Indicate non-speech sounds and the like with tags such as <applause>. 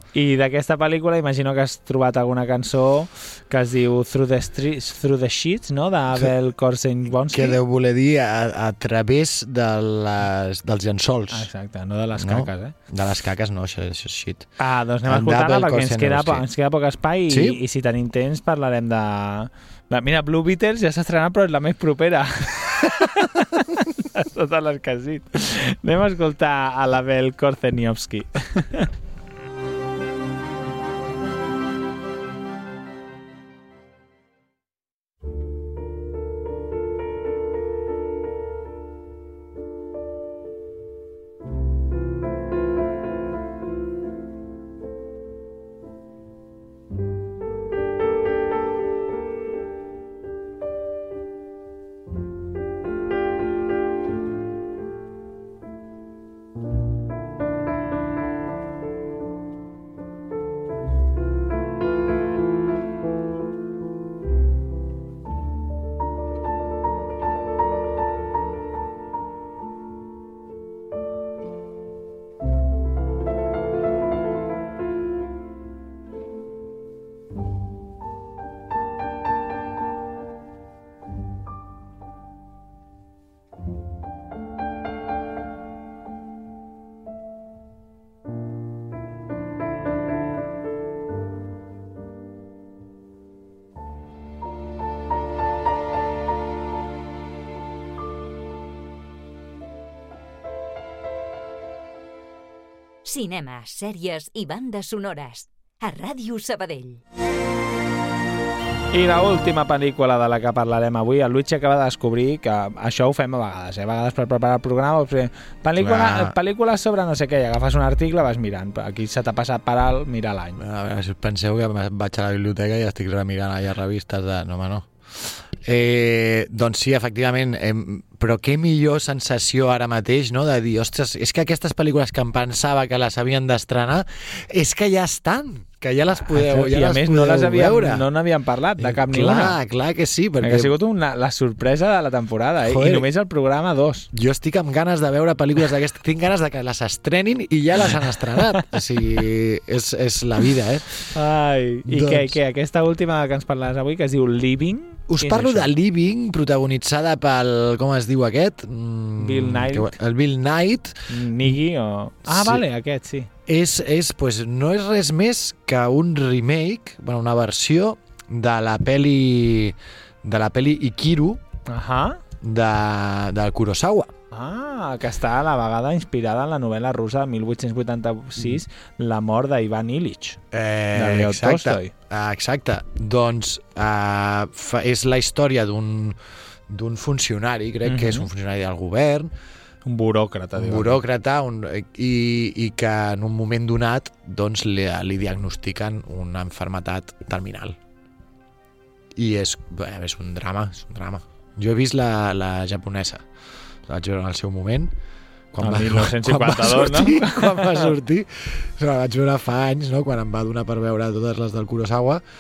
I d'aquesta pel·lícula imagino que has trobat alguna cançó que es diu Through the, Streets, Through the Sheets, no?, d'Abel Korsenbonski. Que deu voler dir a, a través de les, dels llençols. Ah, exacte, no de les No? caques, eh? De les caques no, això, això és shit. Ah, doncs anem a En escoltar-la Double perquè ens queda, ens queda poc espai i, Sí? i si tenim temps parlarem de... de mira, Blue Beatles ja s'ha estrenat però és la més propera. de <laughs> totes les que has dit. Anem a escoltar a l'Abel Korzeniowski. <laughs> Cinema, sèries i bandes sonores. A Ràdio Sabadell. I la última pel·lícula de la que parlarem avui, el Luigi acaba de descobrir que això ho fem a vegades, eh? a vegades per preparar el programa, fer pel·lícula, Clar. pel·lícula sobre no sé què, i agafes un article, vas mirant, aquí se t'ha passat per alt mirar l'any. A veure, si penseu que vaig a la biblioteca i estic remirant allà revistes de... No, home, no. Eh, doncs sí, efectivament, eh, però què millor sensació ara mateix, no?, de dir, ostres, és que aquestes pel·lícules que em pensava que les havien d'estrenar, és que ja estan, que ja les podeu, ja I a les més podeu no les havíem, veure. no n'havíem parlat de cap ni clar, una. clar que sí, Perquè ha sigut una, la sorpresa de la temporada, eh? Joder. i només el programa 2. jo estic amb ganes de veure pel·lícules d'aquestes, tinc ganes de que les estrenin i ja les han estrenat. O sigui, és, és la vida, eh? Ai, I Doncs- què, què, aquesta última que ens parlaràs avui, que es diu Living... Us què parlo de Living, protagonitzada pel... Com es diu aquest? Mm, Bill Knight. que- El Bill Knight. Nigui o... Ah, Sí. vale, aquest, sí. És, és, pues, no és res més que un remake, bueno, una versió de la peli de la peli Ikiru Ahà. de, del Kurosawa. Ah, que està a la vegada inspirada en la novel·la russa de 1886, La mort d'Ivan Illich, Eh, de exacte, Tolstoi. Ah, exacte. Doncs eh, fa, és la història d'un funcionari, crec que és Mhm. un funcionari del govern, Un buròcrata, un buròcrata un, i, i que en un moment donat doncs, li, li diagnostiquen una enfermetat terminal. I és, bé, és un drama, és un drama. Jo he vist la, la japonesa, vaig veure en el seu moment, El va, 1952, quan va sortir, no? quan va sortir, la vaig veure fa anys, no? quan em va donar per veure totes les del Kurosawa,